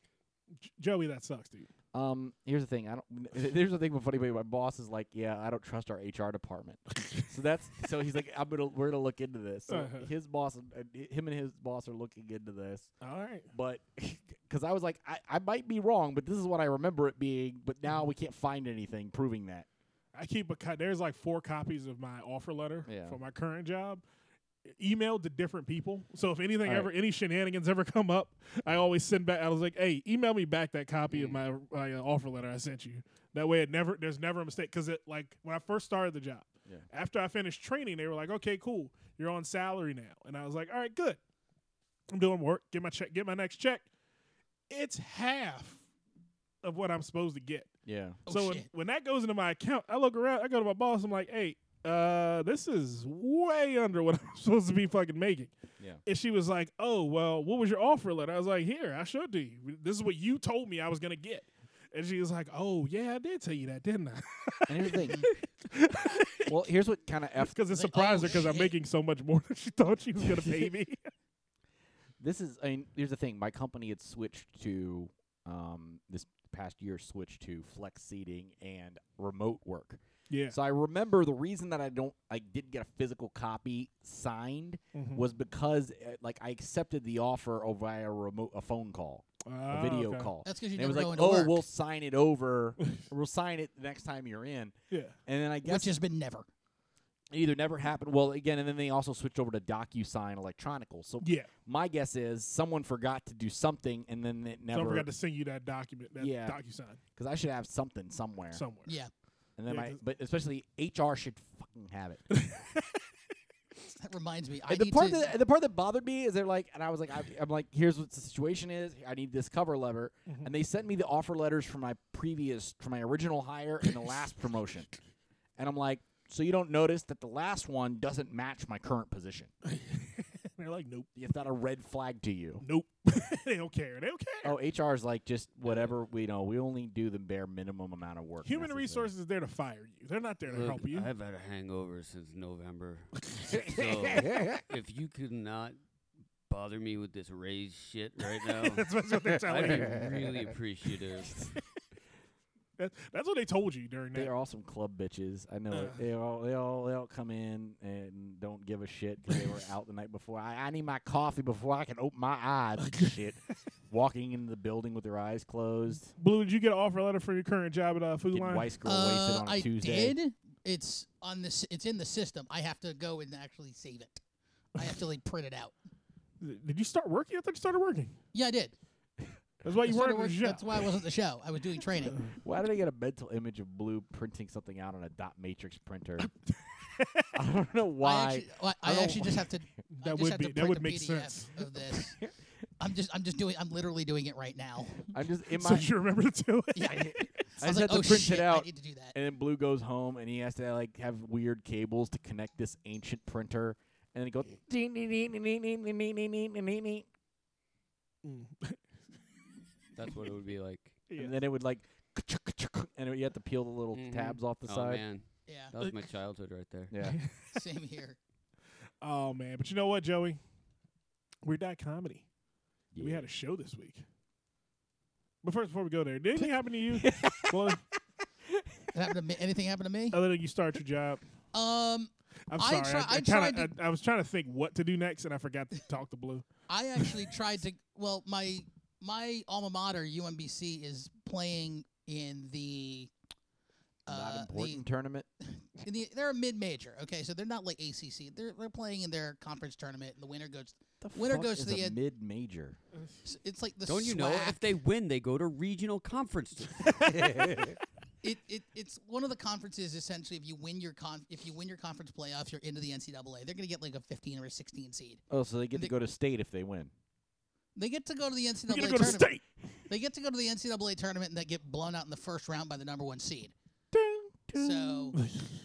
J- Joey, that sucks, dude. Um, here's the thing. I don't. There's the thing. with funny, but my boss is like, "Yeah, I don't trust our HR department." so that's so he's like, "I'm gonna we're gonna look into this." So Uh-huh. his boss, and- and hi- him and his boss are looking into this, All right, but because I was like, I, I might be wrong, but this is what I remember it being. But now we can't find anything proving that. I keep a cut. There's like four copies of my offer letter Yeah. for my current job, e- emailed to different people. So if anything All ever, any shenanigans ever come up, I always send back. I was like, "Hey, email me back that copy of my, Mm. my uh, offer letter I sent you." That way, it never there's never a mistake. Because it like when I first started the job, Yeah. after I finished training, they were like, "Okay, cool, you're on salary now," and I was like, "All right, good. I'm doing work. Get my check. Get my next check. It's half of what I'm supposed to get." Yeah. Oh, so when, shit. when that goes into my account, I look around, I go to my boss, I'm like, hey, uh, this is way under what I'm supposed to be fucking making. Yeah. And she was like, oh, well, what was your offer letter? I was like, here, I showed you. This is what you told me I was going to get. And she was like, oh, yeah, I did tell you that, didn't I? And here's the thing. well, here's what kind of f Because it Like, surprised oh, her because I'm shit. making so much more than she thought she was going to pay me. this is I mean, here's the thing. My company had switched to um, this past year switched to flex seating and remote work. yeah. So I remember the reason that I don't I didn't get a physical copy signed Mhm. was because uh, like I accepted the offer over via a remote a phone call, a Ah, video okay. call. That's 'cause you And it was never like, go "Oh, into work." we'll sign it over. we'll sign it the next time you're in." Yeah. And then I guess which has been never. it either never happened. Well, again, and then they also switched over to DocuSign electronical. So Yeah. my guess is someone forgot to do something, and then it So I never forgot to send you that document, that Yeah. DocuSign because I should have something somewhere. somewhere. Yeah, and then yeah, my 'cause- but especially HR should fucking have it. that reminds me. I And the need part to, that the part that bothered me is they're like, and I was like, I, I'm like, here's what the situation is. I need this cover letter, Mm-hmm. and they sent me the offer letters from my previous, from my original hire and the last promotion, and I'm like, so you don't notice that the last one doesn't match my current position. They're like, nope, Is that a red flag to you? nope. they don't care. They don't care. Oh, HR is like just whatever we know. We only do the bare minimum amount of work. Human necessary. resources is there to fire you. They're not there to Look, help you. I've had a hangover since November. so if you could not bother me with this raise shit right now, That's, that's what they're telling you. I'd be really appreciative. That- That's what they told you during They that. are all some club bitches. I know Uh. it. They all they all they all come in and don't give a shit because they were out the night before. I, I need my coffee before I can open my eyes. and shit, walking into the building with their eyes closed, Blue, did you get an offer letter for your current job at uh, Food getting Line? Weiss girl wasted uh, on a I Tuesday. did. It's on this. It's in the system. I have to go and actually save it. I have to like print it out. Did you start working? I thought you started working. Yeah, I did. That's why I you started weren't at working- the job. That's why I wasn't at the show. I was doing training. Why did I get a mental image of Blue printing something out on a dot matrix printer? I don't know why. I actually, I, I don't- actually just have to. I That just would have be- to that print would a make PDF sense. Of this, I'm just, I'm just doing, I'm literally doing it right now. I'm just in So my. did you remember to do it? Yeah. I, I I was just like, had to oh print shit, it out. I need to do that. And then Blue goes home and he has to like have weird cables to connect this ancient printer. And then he Eh. goes ding ding ding ding ding ding ding ding ding ding ding ding. That's what it would be like. Yeah. And then it would like ka-chuk, ka-chuk, and you have to peel the little Mhm. tabs off the oh side. man, Yeah, that was my childhood right there. Yeah. same here. Oh man, but you know what, Joey? We're dot comedy. We had a show this week. But first, before we go there, did anything happen to you? Blue, It happened to me. Anything happened to me? other than you start your job, Um, I'm sorry. I try- I, I kinda, tried to- I, I was trying to think what to do next, and I forgot to talk to Blue. I actually tried to. Well, my my alma mater, UMBC, is playing in the. Not Uh, the, important tournament. in the, they're a mid major, okay, so they're not like ACC. They're they're playing in their conference tournament, and the winner goes. The winner fuck goes is to the a ed- mid major. It's like the Don't you know SWAC. if they win, they go to regional conference? it, it it's one of the conferences essentially if you win your con if you win your conference playoffs you're into the NCAA they're gonna get like a 15 or a 16 seed Oh, so they get to They- go to state if they win. they get to go to the NCAA We're gonna go tournament to state. they get to go to the NCAA tournament and they get blown out in the first round by the number one seed so